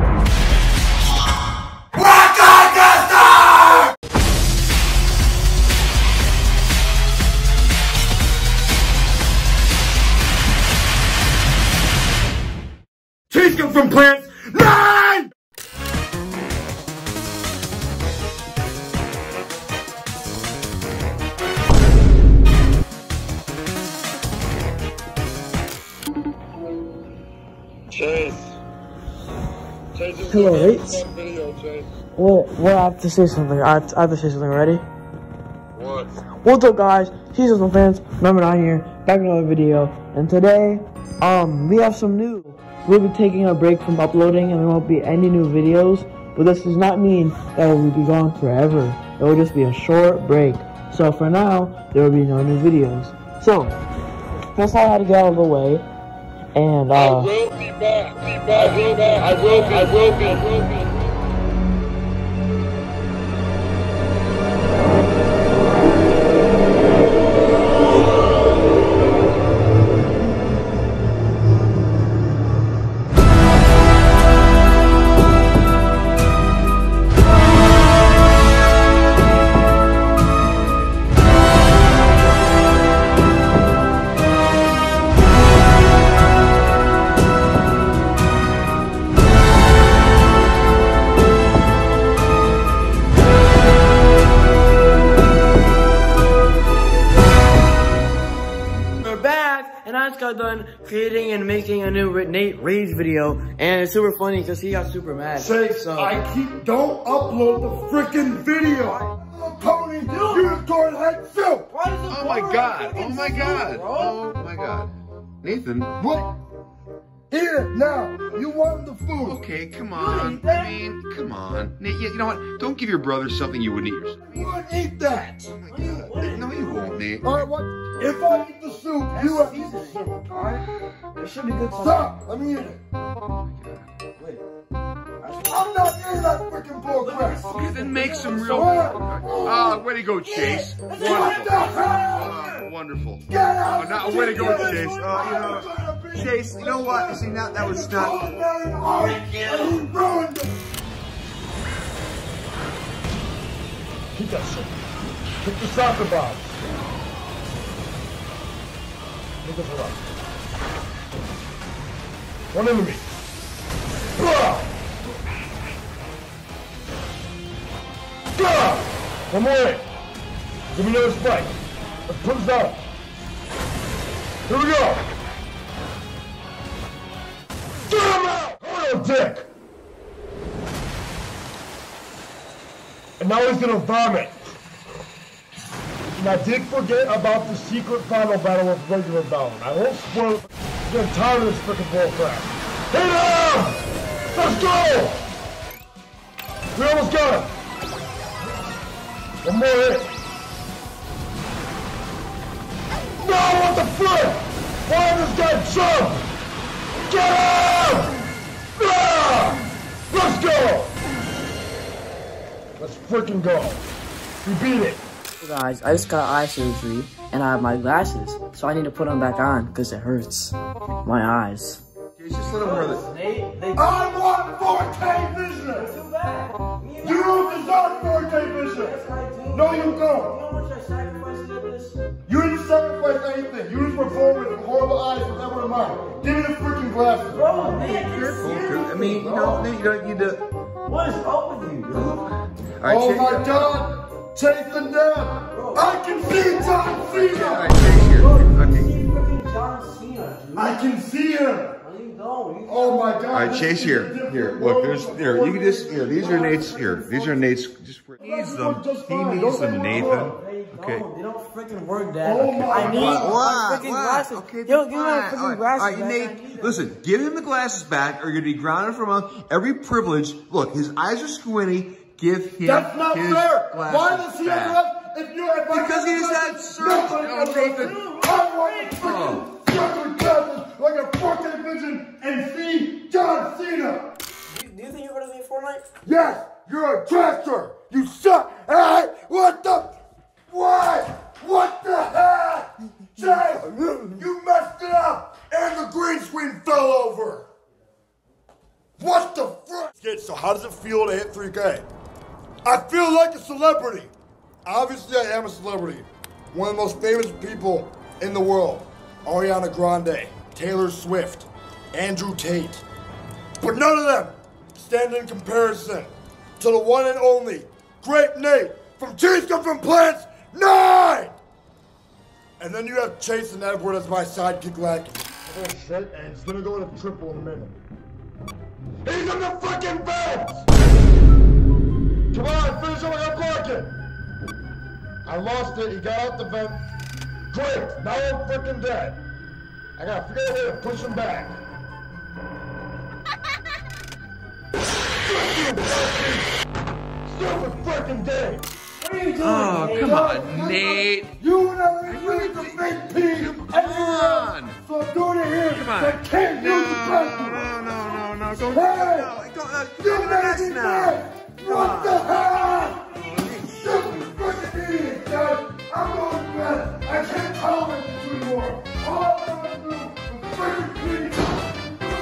Trees come from plants. Nine! Hello, is a mates. fun video, Chase. Well, well, I have to say something. I have to, I have to say something. Ready? What? What's up, guys? Seasonal fans, number nine here, back with another video. And today, um, we have some news. We'll be taking a break from uploading, and there won't be any new videos. But this does not mean that we'll be gone forever. It will just be a short break. So for now, there will be no new videos. So, that's all I had to get out of the way, and I uh. will be back. Back. I will be. I will be. I will be. I will be. Got done creating and making a new Nate Rage video, and it's super funny because he got super mad. Chase, so I keep, don't upload the freaking video. Tony, unicorn head soup. Oh my god! Oh my god! Oh my god! Nathan, What? Here, now, you want the food. okay, come on. I mean, come on. Nate, you know what? Don't give your brother something you wouldn't eat yourself. You would eat that. Oh my. No, you won't, Nate. All right, what? If I eat the soup, you have to eat the soup. all right? it should be good. Stop. Let me eat it. I'm not eating that freaking pork breast. Okay, then make some real. What? Ah, way to go, Chase. Wonderful. the? Ah, wonderful. Get out. Oh, now, way to go, Chase. Oh, you know, Chase, you know what? See, now that was not. Keep that shit. Hit the soccer. Look at her up. One enemy. One more in. Give me another spike. Let's put this out. Here we go. Him out! Oh, dick! And now he's gonna vomit. Now, did forget about the secret final battle with regular Ballon. I won't spoil it. I'm tired of this freaking bull crap. Hit him! Let's go! We almost got him. One more hit. No, what the frick? Why did this guy jump? Get him! Ah! Let's go! Let's freaking go. We beat it. Hey guys, I just got eye surgery, and I have my glasses, so I need to put them back on because it hurts my eyes. Chase, just let him wear the. I want 4K vision! Too bad. You don't deserve 4K vision! No, you don't! You how much I sacrificed to this? You didn't sacrifice anything. You just were born with horrible eyes with that one mine. Give me the freaking glasses. Bro, man, Careful. I mean, you know, Nate, you don't need to. what is up with you, dude? All right, Oh my god! Chase the death! I can see John Cena! right, Chase here. Okay. freaking John Cena, dude. I can see him! No, you don't. You Oh my god. All right, Chase here. Here, look. There's world. here. You can just here. These are Nate's here. These are Nate's. Just he needs them. He needs them, Nathan. They Okay. don't. They don't freaking work, Dad. Oh my I need God. my freaking glasses. Okay, Yo, give me my fine. freaking All right, glasses. all right, man. Nate, need listen, give him the glasses back or you're going to be grounded from every privilege. Look, his eyes are squinty. Give him That's not his fair! glasses Why does he back. have left if you're a Because he's had surgery. Nobody Oh, can Nathan. listen. I want the Oh. freaking fucking glasses like a 4K vision and see John Cena! Do you think you're gonna be Fortnite? Yes, you're a trasher. You suck. Hey, what the? What? What the heck? Jay, you messed it up and the green screen fell over. What the frick? So how does it feel to hit 3K? I feel like a celebrity. Obviously, I am a celebrity. One of the most famous people in the world. Ariana Grande, Taylor Swift, Andrew Tate. But none of them stand in comparison to the one and only Great Nate from Cheese Come From Plants 9! And then you have Chase and Edward as my sidekick lacking. Oh shit, and it's gonna go to triple in a minute. He's in the fucking vents! Come on, finish him like I'm blocking! I lost it, he got out the vent. Great, now I'm freaking dead. I gotta figure out a way to push him back. Stupid freaking day! Are you doing? Oh, come on, Nate. You and I use the big P Come on. So I'm doing it here. Come on. I can't No, use the bathroom. no, no, no, no. Go, Hey! no, go, uh, go to the made next now. mad. What the hell? Stupid freaking idiot, guys. I'm going to bed. I can't tolerate this anymore. All I want to do is freaking clean.